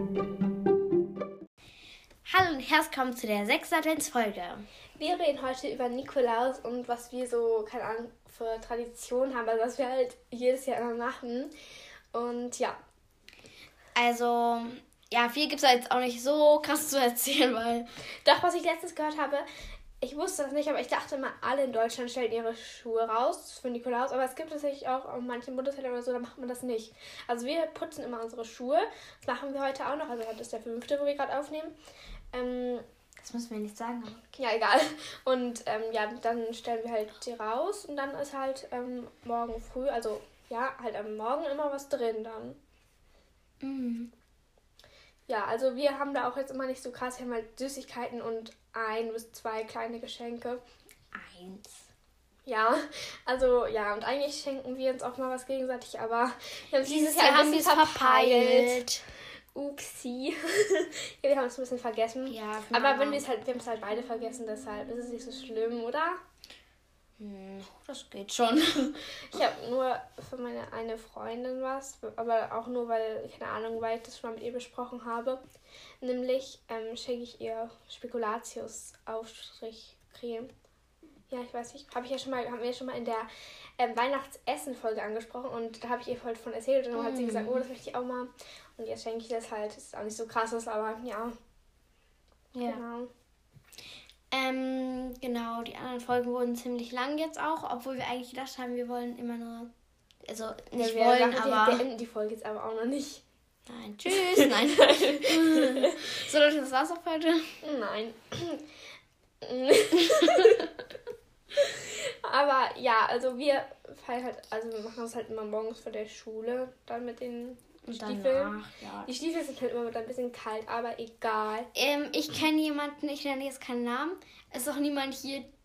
Hallo und herzlich willkommen zu der sechsten Adventsfolge. Wir reden heute über Nikolaus und was wir so, keine Ahnung, für Tradition haben, also was wir halt jedes Jahr immer machen. Und ja. Also, ja, viel gibt es jetzt auch nicht so krass zu erzählen, weil. Doch, was ich letztens gehört habe, ich wusste das nicht, aber ich dachte immer, alle in Deutschland stellen ihre Schuhe raus für Nikolaus. Aber es gibt tatsächlich auch in manchen Bundesländern oder so, da macht man das nicht. Also wir putzen immer unsere Schuhe. Das machen wir heute auch noch. Also heute ist der fünfte, wo wir gerade aufnehmen. Ähm, das müssen wir nicht sagen. Ja, egal. Und ähm, ja, dann stellen wir halt die raus und dann ist halt ähm, morgen früh, also ja, halt am Morgen immer was drin dann. Mhm. Ja, also wir haben da auch jetzt immer nicht so krass. Wir haben halt Süßigkeiten und ein bis zwei kleine Geschenke. Eins. Ja, also ja, und eigentlich schenken wir uns auch mal was gegenseitig, aber wir haben dieses, Jahr ein bisschen verpeilt. verpeilt. Upsi. ja, wir haben es ein bisschen vergessen. Ja, aber wenn wir es halt, wir haben es halt beide vergessen, deshalb ist es nicht so schlimm, oder? Hm, das geht schon. ich habe nur für meine eine Freundin was, aber auch nur, weil, keine Ahnung, weil ich das schon mal mit ihr besprochen habe. Nämlich ähm, schenke ich ihr Spekulatius-Aufstrichcreme. Ja, ich weiß nicht, habe ich ja schon mal, haben wir ja schon mal in der ähm, Weihnachtsessen-Folge angesprochen und da habe ich ihr voll von erzählt und dann mm. hat sie gesagt, oh, das möchte ich auch mal. Und jetzt schenke ich das halt. Das ist auch nicht so krasses, aber ja. Ja. Genau. Ähm, genau, die anderen Folgen wurden ziemlich lang jetzt auch, obwohl wir eigentlich gedacht haben, wir wollen immer nur. Also nicht ja, wollen, aber. Wir enden die Folge jetzt aber auch noch nicht. Nein, tschüss, nein. so Leute, das war's auch heute. Nein. aber ja, also wir feiern halt, also wir machen das halt immer morgens vor der Schule, dann mit den und Stiefel. Ja. Die Stiefel sind halt immer mit ein bisschen kalt, aber egal. Ähm, ich kenne jemanden, ich nenne jetzt keinen Namen. Es ist auch niemand hier,